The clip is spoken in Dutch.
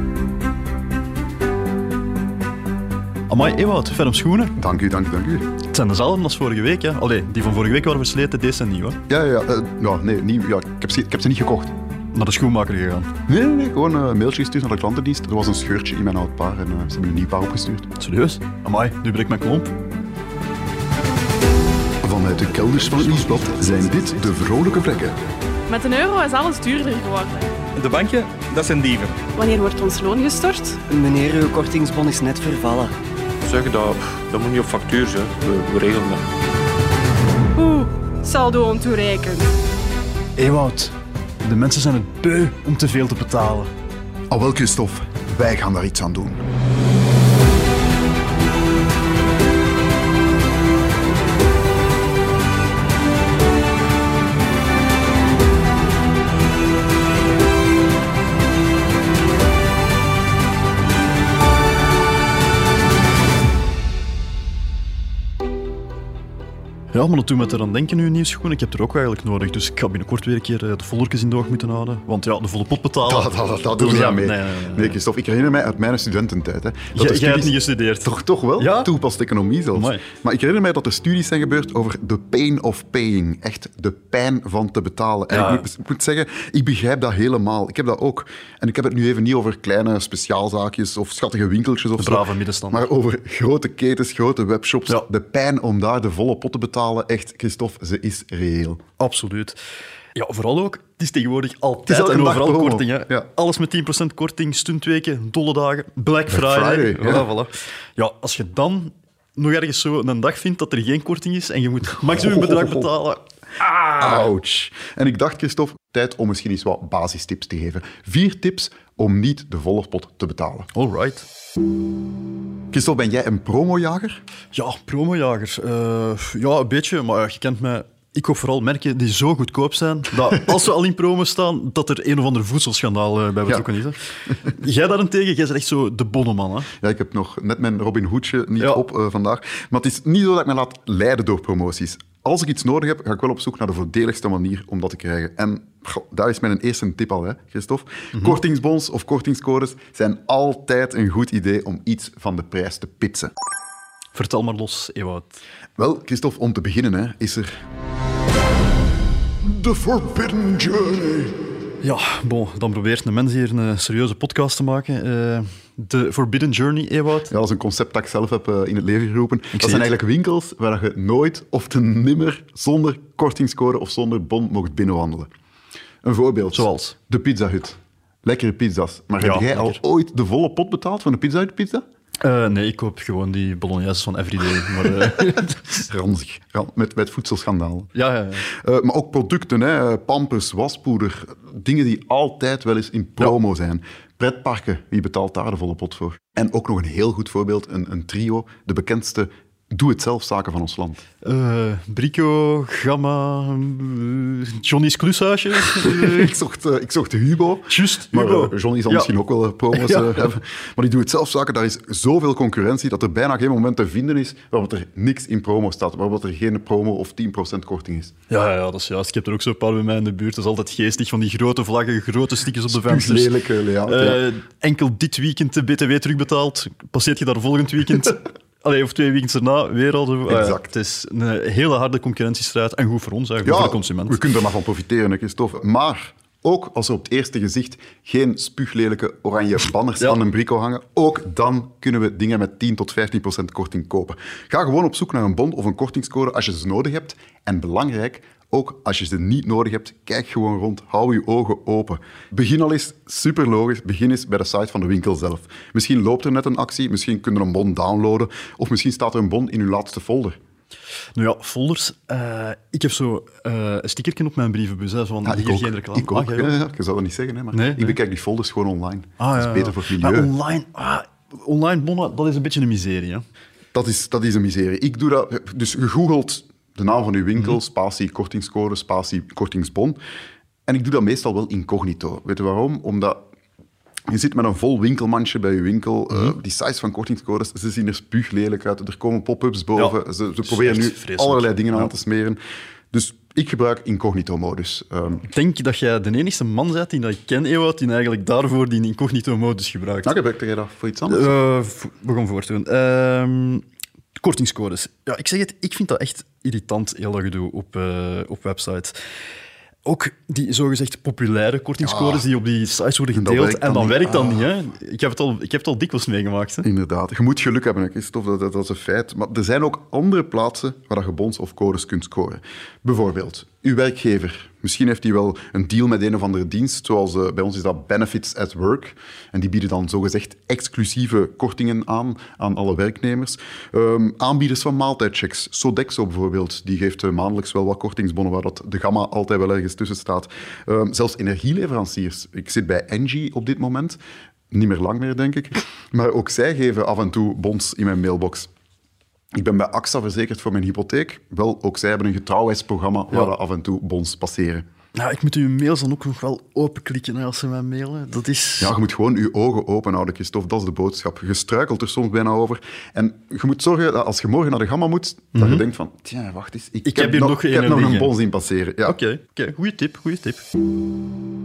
Amai, Ewout, ferm schoenen. Dank u, dank u, dank u. Het zijn dezelfde als vorige week, hè? Allee, die van vorige week waren versleten, deze zijn nieuw, hè? Ja, ja, ja, eh, ja nee, nieuw. Ja, ik, heb ze, ik heb ze niet gekocht. Naar de schoenmaker gegaan. Nee, nee, nee, gewoon eh, een mailtje gestuurd naar de klantendienst. Er was een scheurtje in mijn oud paar en eh, ze hebben een nieuw paar opgestuurd. Serieus? Amai, nu breekt mijn klomp. Vanuit de kelders van het nieuwsblad zijn dit de vrolijke plekken. Met een euro is alles duurder geworden. De bankje, dat zijn dieven. Wanneer wordt ons loon gestort? Meneer, uw kortingsbon is net vervallen. zeggen dat dat moet niet op factuur zijn. We, we regelen dat. Oeh, saldo ontoereikend. Ewout, de mensen zijn het beu om te veel te betalen. Al wel, Christophe, wij gaan daar iets aan doen. Ja, maar toen met eraan denken, uw nieuwe schoenen, ik heb er ook eigenlijk nodig. Dus ik ga binnenkort weer een keer eh, de vollertjes in de oog moeten houden. Want ja, de volle pot betalen. Dat, dat, dat, dat doen we Ja, aan mee. nee, nee, nee. Nee, Christophe, ik herinner mij uit mijn studententijd. Hè, dat de Jij- jij studies- hebt niet gestudeerd. Toch, toch wel? Ja? Toegepaste economie zelfs. Amai. Maar ik herinner mij dat er studies zijn gebeurd over de pain of paying. Echt de pijn van te betalen. En Ja. ik, moet, ik moet zeggen, ik begrijp dat helemaal. Ik heb dat ook. En ik heb het nu even niet over kleine speciaalzaakjes of schattige winkeltjes of De zo. brave middenstand. Maar over grote ketens, grote webshops. Ja. De pijn om daar de volle pot te betalen. Echt, Christophe, ze is reëel. Absoluut. Ja, vooral ook, het is tegenwoordig altijd elke en dag overal promo. korting. Hè. Ja. Alles met 10% korting, stuntweken, dolle dagen, Black Friday. Friday, ja. ja. voilà. ja, als je dan nog ergens zo een dag vindt dat er geen korting is en je moet maximum bedrag betalen, Ouch. En ik dacht, Christophe, tijd om misschien eens wat basistips te geven. Vier tips om niet de volle pot te betalen. alright. Christophe, ben jij een promojager? Ja, promojager. Eh, ja, een beetje, maar je kent mij. Ik koop vooral merken die zo goedkoop zijn, dat als ze al in promo staan, dat er een of ander voedselschandaal eh, bij betrokken is. Hè. Jij daarentegen, jij bent echt zo de bonneman. Hè? Ja, ik heb nog net mijn Robin Hoedje niet Ja. op eh, vandaag. Maar het is niet zo dat ik me laat leiden door promoties. Als ik iets nodig heb, ga ik wel op zoek naar de voordeligste manier om dat te krijgen. En goh, daar is mijn eerste tip al, hè, Christophe. Kortingsbons of kortingscodes zijn altijd een goed idee om iets van de prijs te pitsen. Vertel maar los, Ewout. Wel, Christophe, om te beginnen hè, is er... The Forbidden Journey. Ja, bon, dan probeert een mens hier een serieuze podcast te maken. Eh, de Forbidden Journey, Ewout. Ja, dat is een concept dat ik zelf heb eh, in het leven geroepen. dat zie zijn het. eigenlijk winkels waar je nooit of te nimmer zonder kortingscode of zonder bon mocht binnenwandelen. Een voorbeeld. Zoals? De Pizza Hut. Lekkere pizza's. Maar Ja, heb jij lekker. al ooit de volle pot betaald van de Pizza Hut pizza? Eh, nee, ik koop gewoon die bolognese van Everyday. Maar, eh, Ranzig. Ran- met, met voedselschandaal. ja, ja, ja. Eh, maar ook producten, hè, pampers, waspoeder. Dingen die altijd wel eens in promo zijn. Pretparken, wie betaalt daar de volle pot voor? En ook nog een heel goed voorbeeld, een, een trio. De bekendste doe-het-zelf-zaken van ons land. Eh, Brico, Gamma, eh, Johnny's Klushuisje. Eh, ik, zocht, eh, ik zocht Hubo. Juist, Maar Hubo. eh, Johnny zal Ja. misschien ook wel eh, promo's Ja. eh, hebben. Maar die doet het zelf zaken. Daar is zoveel concurrentie dat er bijna geen moment te vinden is waarop er niks in promo staat. Waarop er geen promo of 10% korting is. ja, ja, dat is juist. Ik heb er ook zo'n paar bij mij in de buurt. Dat is altijd geestig, van die grote vlaggen, grote stickers op de vensters. lelijke layout, ja. Eh, Enkel dit weekend de BTW terugbetaald. Passeert je daar volgend weekend... Allee, of twee weekends daarna weer al zo. Ah, ja, Exact. het is een hele harde concurrentiestrijd. En goed voor ons, eigenlijk, voor de consument. we kunnen er maar van profiteren, hè, Christophe. Maar ook als er op het eerste gezicht geen spuuglelijke oranje banners Ja. aan een brico hangen, ook dan kunnen we dingen met 10 tot 15 korting kopen. Ga gewoon op zoek naar een bon of een kortingscode als je ze nodig hebt. En belangrijk, ook als je ze niet nodig hebt, kijk gewoon rond, hou je ogen open. Begin al eens, super logisch, begin eens bij de site van de winkel zelf. Misschien loopt er net een actie, misschien kun je een bon downloaden, of misschien staat er een bon in uw laatste folder. Nou ja, folders. eh, ik heb zo eh, een stickertje op mijn brievenbus. Hè, zo van, Ja, hier ook. geen reclame. Ik ook. Ah, jij ook? Ja, ja, ik zou dat niet zeggen, hè, maar Nee, ik nee. bekijk die folders gewoon online. Ah, dat is ja, ja. beter voor het Maar milieu. online, ah, online bonnen, dat is een beetje een miserie. Hè? Dat is, dat is een miserie. Ik doe dat... Dus je googelt de naam van uw winkel, Mhm. spatie kortingscode, spatie kortingsbon. En ik doe dat meestal wel incognito. Weet je waarom? Omdat je zit met een vol winkelmandje bij je winkel. eh, Mhm. die sites van kortingscodes, ze zien er spuuglelijk uit. Er komen pop-ups boven. Ja, ze, ze het is proberen echt nu vreselijk. allerlei dingen aan Ja. te smeren. Dus ik gebruik incognito-modus. Ehm, Ik denk dat jij de enige man bent die dat ik ken, Ewout, die eigenlijk daarvoor die incognito-modus gebruikt. nou, gebruikte jij dat voor iets anders? Eh, v- we gaan voort doen. Ehm, kortingscodes. Ja, ik zeg het, ik vind dat echt irritant, heel dat gedoe op, eh, op websites. Ook die zogezegd populaire kortingscodes die op die sites worden En Ah. dat gedeeld. werkt En dan dan niet. Ah. werkt dat niet. Hè? Ik, heb het al, ik heb het al dikwijls meegemaakt. Hè? Inderdaad. Je moet geluk hebben, hè, Christophe, dat, dat, dat is een feit. Maar er zijn ook andere plaatsen waar dat je bons of codes kunt scoren. Bijvoorbeeld, uw werkgever. Misschien heeft hij wel een deal met een of andere dienst, zoals eh, bij ons is dat Benefits at Work. En die bieden dan zogezegd exclusieve kortingen aan aan alle werknemers. Ehm, aanbieders van maaltijdchecks, Sodexo bijvoorbeeld, die geeft eh, maandelijks wel wat kortingsbonnen waar dat de gamma altijd wel ergens tussen staat. Ehm, zelfs energieleveranciers. Ik zit bij Engie op dit moment. Niet meer lang meer, denk ik. Maar ook zij geven af en toe bons in mijn mailbox. Ik ben bij AXA verzekerd voor mijn hypotheek. Wel, ook zij hebben een getrouwheidsprogramma waar er af en toe bons passeren. Nou, ik moet uw mails dan ook nog wel openklikken hè, als ze mij mailen. Dat is... Ja, je moet gewoon je ogen open houden, Christophe. Dat is de boodschap. Je struikelt er soms bijna over. En je moet zorgen dat als je morgen naar de gamma moet, dat je denkt van... Tja, wacht eens. Ik, Mhm. heb hier nog ik heb een nog een liggen." bon zien passeren. Ja. Oké, oké, goede tip, goede tip.